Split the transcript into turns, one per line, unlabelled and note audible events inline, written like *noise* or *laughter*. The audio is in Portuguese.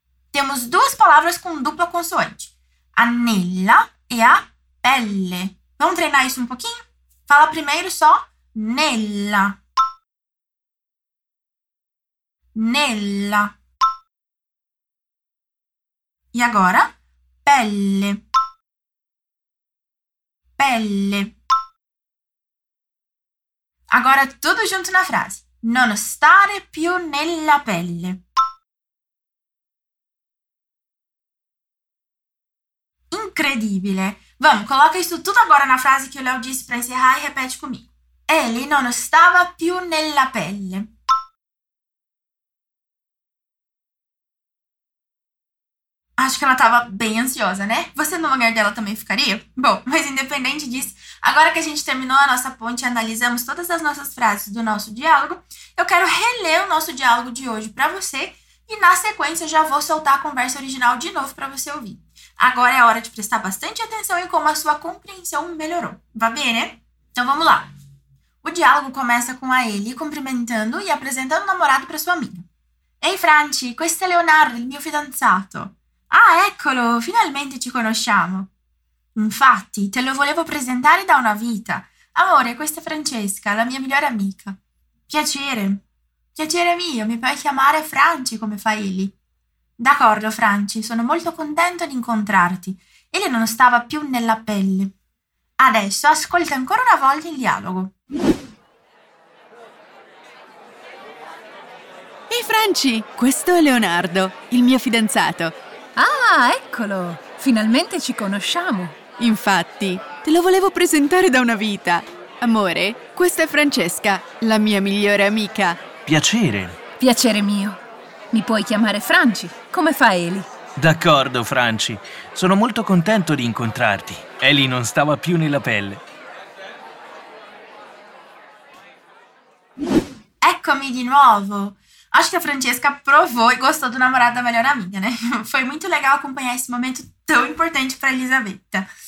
Temos duas palavras com dupla consoante, a nella e a pelle. Vamos treinar isso um pouquinho? Fala primeiro só nella. Nella. E agora? Pelle. Pelle. Agora tudo junto na frase. Non stare più nella pelle. Incredibile! Vamos, coloca isso tudo agora na frase que o Léo disse para encerrar e repete comigo. Ele non stava più nella pelle. Acho que ela estava bem ansiosa, né? Você no lugar dela também ficaria? Bom, *laughs* mas independente disso, agora que a gente terminou a nossa ponte e analisamos todas as nossas frases do nosso diálogo, eu quero reler o nosso diálogo de hoje para você e na sequência já vou soltar a conversa original de novo para você ouvir. Agora é hora de prestar bastante atenção em como a sua compreensão melhorou. Vai bem, né? Então vamos lá. O diálogo começa com a ele cumprimentando e apresentando o namorado para sua amiga. Ehi Franci, questo è Leonardo, il mio fidanzato. Ah, eccolo, finalmente ci conosciamo. Infatti, te lo volevo presentare da una vita. Amore, questa è Francesca, la mia migliore amica. Piacere. Piacere mio, mi puoi chiamare Franci come fa Eli. D'accordo, Franci, sono molto contento di incontrarti. Eli non stava più nella pelle. Adesso ascolta ancora una volta il dialogo.
Ehi Franci, questo è Leonardo, il mio fidanzato.
Ah, eccolo! Finalmente ci conosciamo.
Infatti, te lo volevo presentare da una vita. Amore, questa è Francesca, la mia migliore amica.
Piacere.
Piacere mio. Mi puoi chiamare Franci, come fa Eli?
D'accordo, Franci. Sono molto contento di incontrarti. Eli non stava più nella pelle.
Eccomi di nuovo! Acho que a Francesca provou e gostou do namorado da melhor amiga, né? *laughs* Foi muito legal acompanhar esse momento tão importante para Elisabetta.